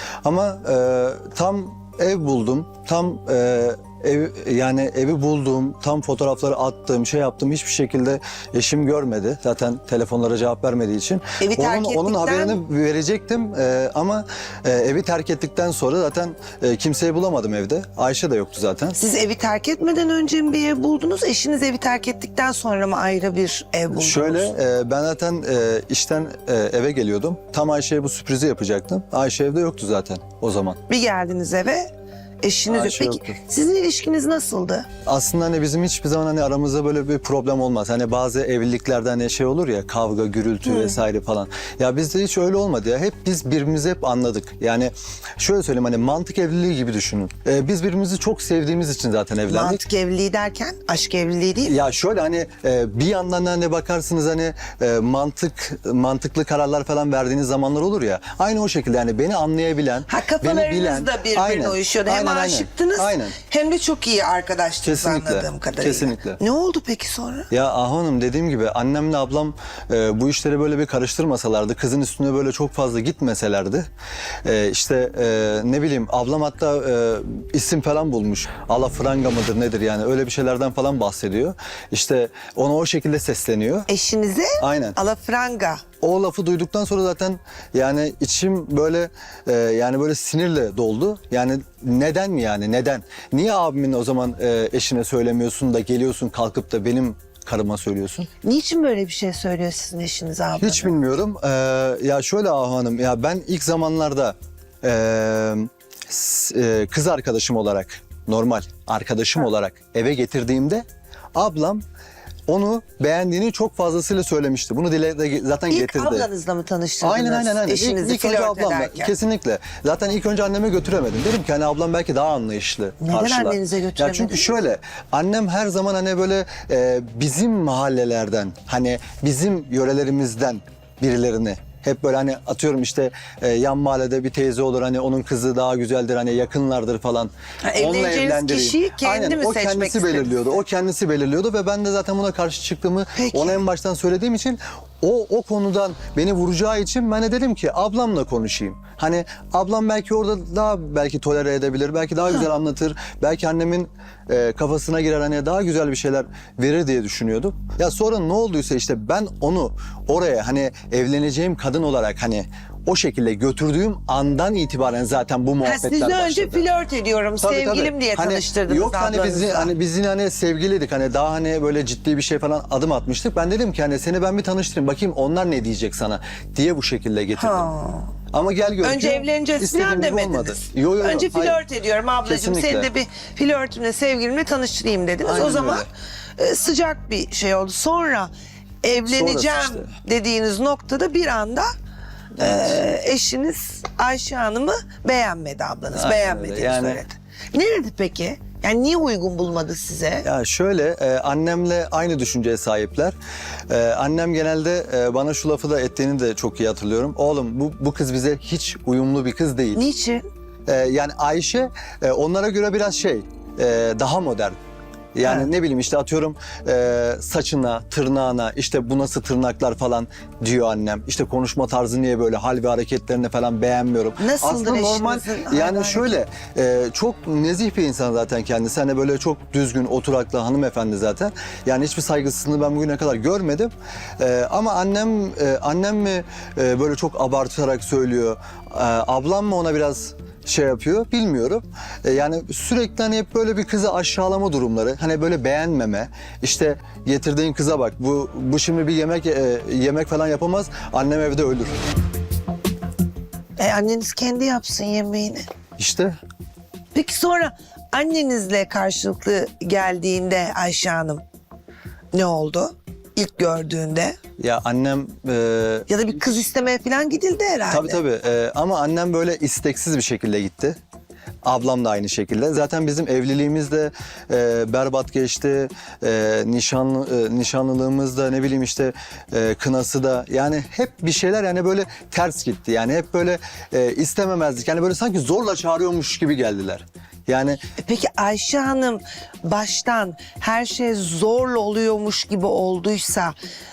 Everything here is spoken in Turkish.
Ama e, tam ev buldum. Tam e, ev yani evi bulduğum, tam fotoğrafları attığım, şey yaptım hiçbir şekilde eşim görmedi. Zaten telefonlara cevap vermediği için. Evi terk onun, onun ettikten- haberini verecektim e, ama e, evi terk ettikten sonra zaten e, kimseyi bulamadım evde. Ayşe de yoktu zaten. Siz evi terk etmeden önce mi bir ev buldunuz? Eşiniz evi terk ettikten sonra mı ayrı bir ev buldunuz? Şöyle e, ben zaten e, işten e, eve geliyordum. Tam Ayşe'ye bu sürprizi yapacaktım. Ayşe evde yoktu zaten o zaman. Bir geldiniz eve eşiniz yok. Ayşe Peki yoktu. sizin ilişkiniz nasıldı? Aslında hani bizim hiçbir zaman hani aramızda böyle bir problem olmaz. Hani bazı evliliklerde hani şey olur ya kavga, gürültü vesaire falan. Ya bizde hiç öyle olmadı ya. Hep biz birbirimizi hep anladık. Yani şöyle söyleyeyim hani mantık evliliği gibi düşünün. E, biz birbirimizi çok sevdiğimiz için zaten evlendik. Mantık evliliği derken aşk evliliği değil mi? Ya şöyle hani e, bir yandan hani bakarsınız hani e, mantık mantıklı kararlar falan verdiğiniz zamanlar olur ya. Aynı o şekilde yani beni anlayabilen, Ha beni kafalarınız bilen. da birbirine Aynen, uyuşuyordu. Hem aynen, aynen. aşıktınız Aynen. hem de çok iyi arkadaştınız Kesinlikle, anladığım kadarıyla. kesinlikle. Ne oldu peki sonra? Ya Ahu Hanım dediğim gibi annemle ablam e, bu işleri böyle bir karıştırmasalardı, kızın üstüne böyle çok fazla gitmeselerdi. E, işte e, ne bileyim ablam hatta e, isim falan bulmuş. Alafranga mıdır nedir yani öyle bir şeylerden falan bahsediyor. İşte ona o şekilde sesleniyor. Eşinize Aynen. alafranga o lafı duyduktan sonra zaten yani içim böyle e, yani böyle sinirle doldu. Yani neden mi yani neden? Niye abimin o zaman e, eşine söylemiyorsun da geliyorsun kalkıp da benim karıma söylüyorsun? Niçin böyle bir şey söylüyor sizin eşiniz abla? Hiç bilmiyorum. Ee, ya şöyle Ahu Hanım, ya ben ilk zamanlarda e, s- e, kız arkadaşım olarak, normal arkadaşım olarak eve getirdiğimde ablam onu beğendiğini çok fazlasıyla söylemişti. Bunu dile de zaten İlk getirdi. ablanızla mı tanıştırdınız Aynen aynen aynen. eşinizi ilk, ilk önce ablamla. ederken? Kesinlikle. Zaten ilk önce anneme götüremedim. Dedim ki hani ablam belki daha anlayışlı Neden karşılar. annenize Ya götüremediniz? çünkü şöyle annem her zaman hani böyle e, bizim mahallelerden hani bizim yörelerimizden birilerini hep böyle hani atıyorum işte e, yan mahallede bir teyze olur hani onun kızı daha güzeldir hani yakınlardır falan. Ha, evleneceğiniz kişiyi kendi Aynen, mi o seçmek kendisi istediniz? belirliyordu. O kendisi belirliyordu ve ben de zaten buna karşı çıktığımı Peki. ona en baştan söylediğim için o o konudan beni vuracağı için ben de dedim ki ablamla konuşayım. Hani ablam belki orada daha belki tolere edebilir, belki daha güzel anlatır. Belki annemin e, kafasına girer hani daha güzel bir şeyler verir diye düşünüyordum. Ya sonra ne olduysa işte ben onu oraya hani evleneceğim kadın olarak hani o şekilde götürdüğüm andan itibaren zaten bu Ha, muhabbetler sizi başladı. önce flört ediyorum, Tabii, sevgilim tabii. diye Hani tanıştırdınız Yok hani biz ablanızla. hani biz yine hani sevgiliydik hani daha hani böyle ciddi bir şey falan adım atmıştık. Ben dedim ki hani seni ben bir tanıştırayım bakayım onlar ne diyecek sana diye bu şekilde getirdim. Ha. Ama gel gör Önce ki evleneceğiz istediğim falan gibi demediniz. olmadı. Yo, yo, yo, Önce hayır. flört ediyorum ablacığım. Seni de bir flörtümle, sevgilimle tanıştırayım dediniz. Aynen o zaman e, sıcak bir şey oldu. Sonra evleneceğim Sonrası dediğiniz noktada bir anda e, eşiniz Ayşe Hanım'ı beğenmedi ablanız. Aynen beğenmediğini öyle. Yani- söyledi. Ne dedi peki? Yani niye uygun bulmadı size? Ya şöyle e, annemle aynı düşünceye sahipler. E, annem genelde e, bana şu lafı da ettiğini de çok iyi hatırlıyorum. Oğlum bu, bu kız bize hiç uyumlu bir kız değil. Niçin? E, yani Ayşe e, onlara göre biraz şey e, daha modern. Yani Ha. ne bileyim işte atıyorum e, saçına, tırnağına işte bu nasıl tırnaklar falan diyor annem. İşte konuşma tarzı niye böyle hal ve hareketlerini falan beğenmiyorum. Nasıldır Aslında normal hal yani hareketi? şöyle e, çok nezih bir insan zaten kendisi. Hani böyle çok düzgün, oturaklı hanımefendi zaten. Yani hiçbir saygısızlığını ben bugüne kadar görmedim. E, ama annem e, annem mi e, böyle çok abartarak söylüyor. E, ablam mı ona biraz şey yapıyor bilmiyorum. E, yani sürekli hani hep böyle bir kızı aşağılama durumları. Hani böyle beğenmeme. İşte getirdiğin kıza bak. Bu bu şimdi bir yemek e, yemek falan yapamaz. Annem evde ölür. E, anneniz kendi yapsın yemeğini. İşte Peki sonra annenizle karşılıklı geldiğinde Ayşe Hanım ne oldu? İlk gördüğünde ya annem e, ya da bir kız istemeye falan gidildi herhalde. Tabii tabii Ee, ama annem böyle isteksiz bir şekilde gitti. Ablam da aynı şekilde. Zaten bizim evliliğimiz de e, berbat geçti. E, nişanlı e, nişanlılığımız da ne bileyim işte e, kınası da yani hep bir şeyler yani böyle ters gitti. Yani hep böyle e, istememezdik. Yani böyle sanki zorla çağırıyormuş gibi geldiler. Yani E Peki Ayşe Hanım baştan her şey zorla oluyormuş gibi olduysa